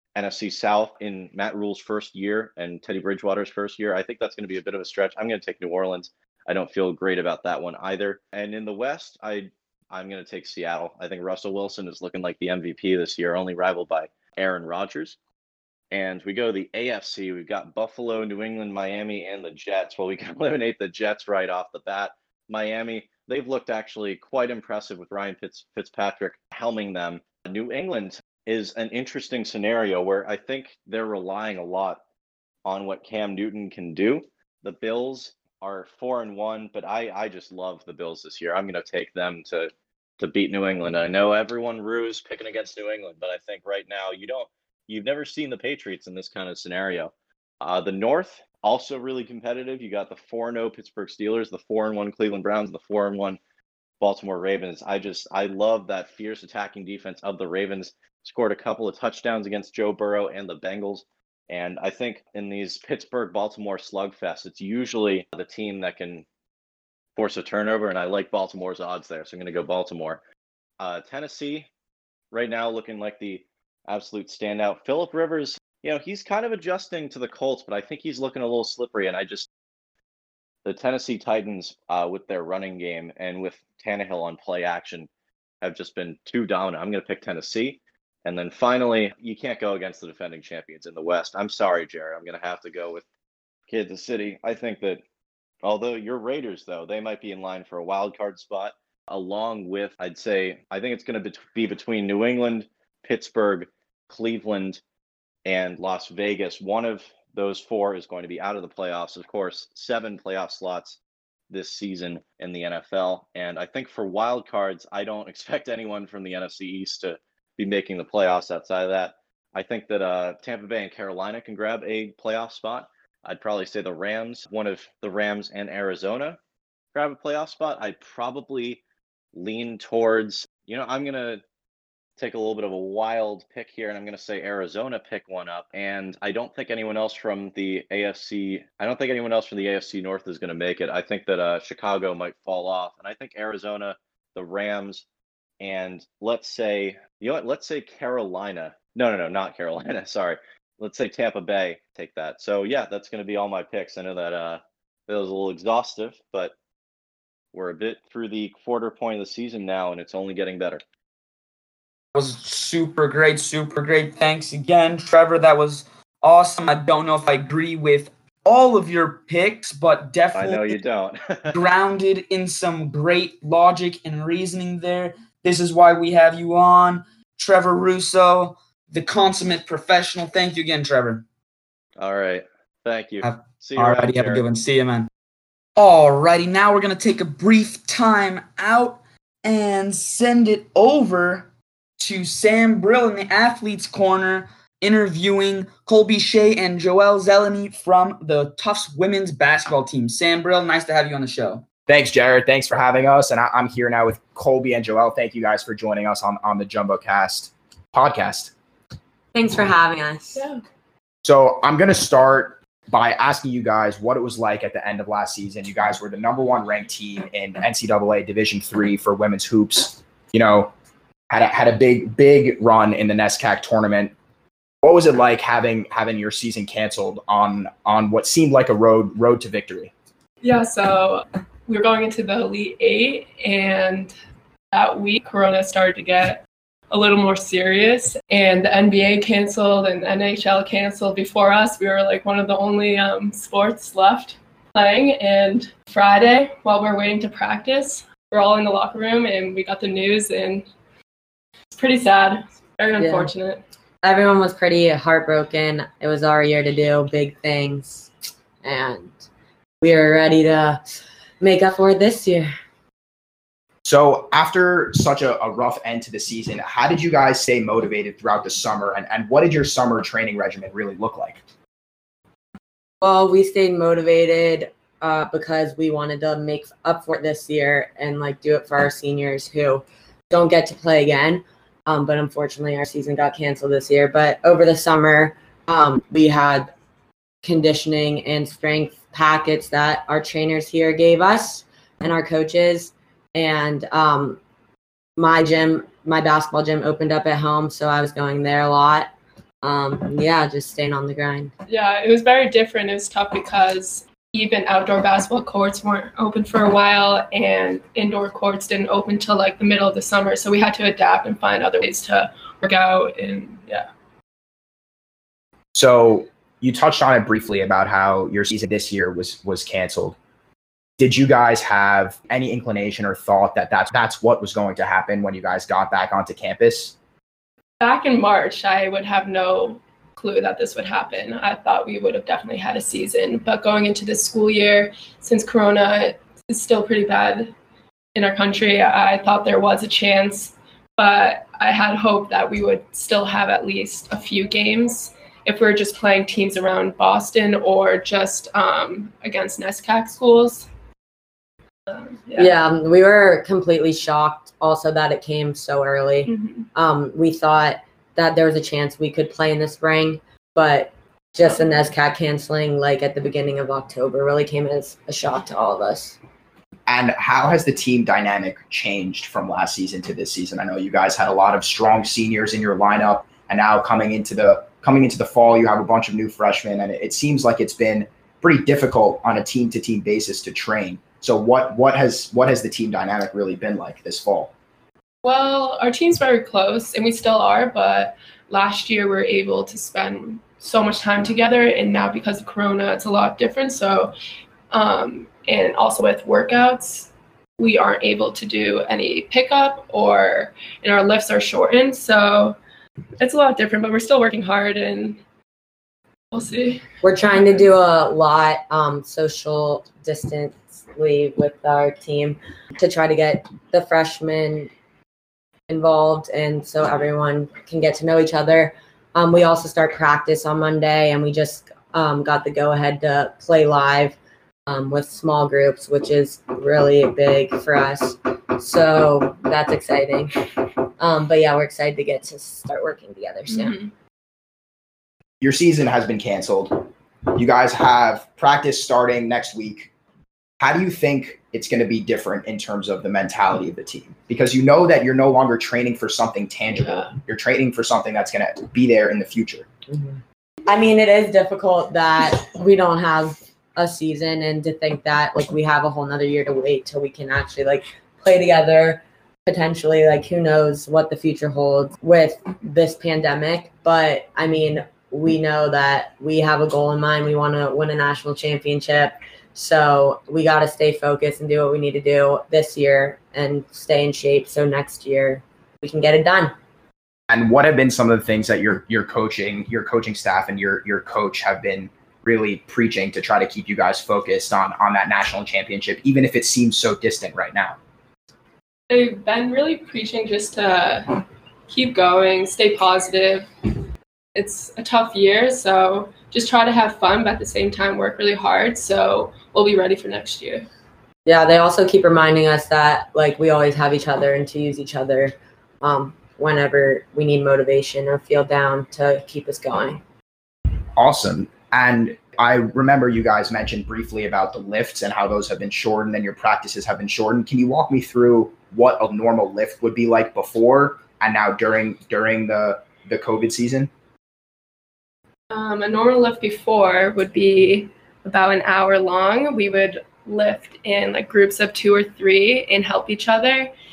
NFC South in Matt Rhule's first year and Teddy Bridgewater's first year. I think that's going to be a bit of a stretch. I'm going to take New Orleans. I don't feel great about that one either. And in the West, I I'm going to take Seattle. I think Russell Wilson is looking like the MVP this year, only rivaled by Aaron Rodgers. And we go to the AFC. We've got Buffalo, New England, Miami, and the Jets. Well, we can eliminate the Jets right off the bat. Miami, they've looked actually quite impressive with Ryan Fitz, Fitzpatrick helming them. New England is an interesting scenario where I think they're relying a lot on what Cam Newton can do. The Bills are four and one, but I I just love the Bills this year. I'm going to take them to to beat New England. I know everyone rues picking against New England, but I think right now you don't you've never seen the Patriots in this kind of scenario. Uh, the North also really competitive. You got the 4 0 Pittsburgh Steelers, the 4 1 Cleveland Browns, the 4 1 Baltimore Ravens. I just, I love that fierce attacking defense of the Ravens. Scored a couple of touchdowns against Joe Burrow and the Bengals. And I think in these Pittsburgh Baltimore slugfests, it's usually the team that can force a turnover. And I like Baltimore's odds there. So I'm going to go Baltimore. Uh, Tennessee, right now, looking like the absolute standout. Philip Rivers you know, he's kind of adjusting to the Colts, but I think he's looking a little slippery. And I just, the Tennessee Titans uh, with their running game and with Tannehill on play action have just been too dominant. I'm going to pick Tennessee. And then finally, you can't go against the defending champions in the West. I'm sorry, Jerry. I'm going to have to go with Kansas City. I think that although your Raiders, though, they might be in line for a wild card spot, along with, I'd say, I think it's going to be between New England, Pittsburgh, Cleveland, and Las Vegas. One of those four is going to be out of the playoffs. Of course, seven playoff slots this season in the NFL. And I think for wild cards, I don't expect anyone from the NFC East to be making the playoffs outside of that. I think that uh, Tampa Bay and Carolina can grab a playoff spot. I'd probably say the Rams, one of the Rams and Arizona, grab a playoff spot. I'd probably lean towards, you know, I'm going to take a little bit of a wild pick here, and I'm going to say Arizona pick one up. And I don't think anyone else from the AFC, I don't think anyone else from the AFC North is going to make it. I think that uh, Chicago might fall off, and I think Arizona, the Rams, and let's say you know what, let's say Carolina. No, no, no, not Carolina. Sorry, let's say Tampa Bay take that. So yeah, that's going to be all my picks. I know that uh, that was a little exhaustive, but we're a bit through the quarter point of the season now, and it's only getting better. Was super great, super great. Thanks again, Trevor. That was awesome. I don't know if I agree with all of your picks, but I definitely know you don't. grounded in some great logic and reasoning there. This is why we have you on. Trevor Russo, the consummate professional. Thank you again, Trevor. all right. Thank you. Have- See you around, Alrighty, have a good one. See you, man. Alrighty, now we're gonna take a brief time out and send it over to Sam Brill in the athletes corner, interviewing Colby Shea and Joelle Zelony from the Tufts women's basketball team. Sam Brill, nice to have you on the show. Thanks, Jarrett. Thanks for having us. And I, I'm here now with Colby and Joelle. Thank you guys for joining us on, on the Jumbo Cast podcast. Thanks for having us. So I'm going to start by asking you guys what it was like at the end of last season. You guys were the number one ranked team in NCAA Division three for women's hoops. You know, had a, had a big big run in the NESCAC tournament. What was it like having having your season canceled on on what seemed like a road road to victory? Yeah, so we were going into the Elite Eight, and that week, Corona started to get a little more serious, and the NBA canceled and NHL canceled before us. We were like one of the only um, sports left playing. And Friday, while we're waiting to practice, we're all in the locker room, and we got the news, and it's pretty sad, very Yeah. unfortunate. Everyone was pretty heartbroken. It was our year to do big things, and we were ready to make up for it this year. So after such a, a rough end to the season, how did you guys stay motivated throughout the summer and, and what did your summer training regimen really look like? Well, we stayed motivated uh, because we wanted to make up for it this year and like do it for our seniors who don't get to play again. Um, but unfortunately, our season got canceled this year. But over the summer, um, we had conditioning and strength packets that our trainers here gave us and our coaches. And um, my gym, my basketball gym opened up at home, so I was going there a lot. Um, yeah, just staying on the grind. Yeah, it was very different. It was tough because even outdoor basketball courts weren't open for a while, and indoor courts didn't open till like the middle of the summer. So we had to adapt and find other ways to work out. And yeah, So you touched on it briefly about how your season this year was was canceled. Did you guys have any inclination or thought that that's that's what was going to happen when you guys got back onto campus? back in March, I would have no clue that this would happen. I thought we would have definitely had a season, but going into this school year, since Corona is still pretty bad in our country, I thought there was a chance, but I had hope that we would still have at least a few games if we are just playing teams around Boston or just um, against NESCAC schools. Um, Yeah. um, we were completely shocked also that it came so early. Mhm. Um, we thought that there was a chance we could play in the spring, but just the NESCAC canceling like at the beginning of October really came as a shock to all of us. And how has the team dynamic changed from last season to this season? I know you guys had a lot of strong seniors in your lineup, and now coming into the coming into the fall, you have a bunch of new freshmen, and it seems like it's been pretty difficult on a team to team basis to train. So what what has what has the team dynamic really been like this fall? Well, our team's very close, and we still are. But last year, we were able to spend so much time together, and now because of Corona, it's a lot different. So, um, and also with workouts, we aren't able to do any pickup, or and our lifts are shortened. So, it's a lot different. But we're still working hard, and we'll see. We're trying to do a lot um, social distantly with our team to try to get the freshmen involved and so everyone can get to know each other. Um, we also start practice on Monday and we just um, got the go ahead to play live um, with small groups, which is really big for us. So that's exciting. Um, but yeah, we're excited to get to start working together soon. Mhm. Your season has been canceled. You guys have practice starting next week. How do you think it's going to be different in terms of the mentality of the team? Because you know that you're no longer training for something tangible. Yeah. You're training for something that's going to be there in the future. Mhm. I mean, it is difficult that we don't have a season and to think that like we have a whole nother year to wait till we can actually like play together potentially like who knows what the future holds with this pandemic but i mean we know that we have a goal in mind we want to win a national championship so we got to stay focused and do what we need to do this year and stay in shape so next year we can get it done And what have been some of the things that your your coaching, your coaching staff, and your your coach have been really preaching to try to keep you guys focused on on that national championship, even if it seems so distant right now? They've been really preaching just to keep going, stay positive. It's a tough year, so just try to have fun, but at the same time work really hard. So we'll be ready for next year. yeah they also keep reminding us that like we always have each other and to use each other um, whenever we need motivation or feel down to keep us going Awesome. And I remember you guys mentioned briefly about the lifts and how those have been shortened and your practices have been shortened. Can you walk me through what a normal lift would be like before and now during during the the COVID season? Um, a normal lift before would be about an hour long. We would lift in like groups of two or three and help each other,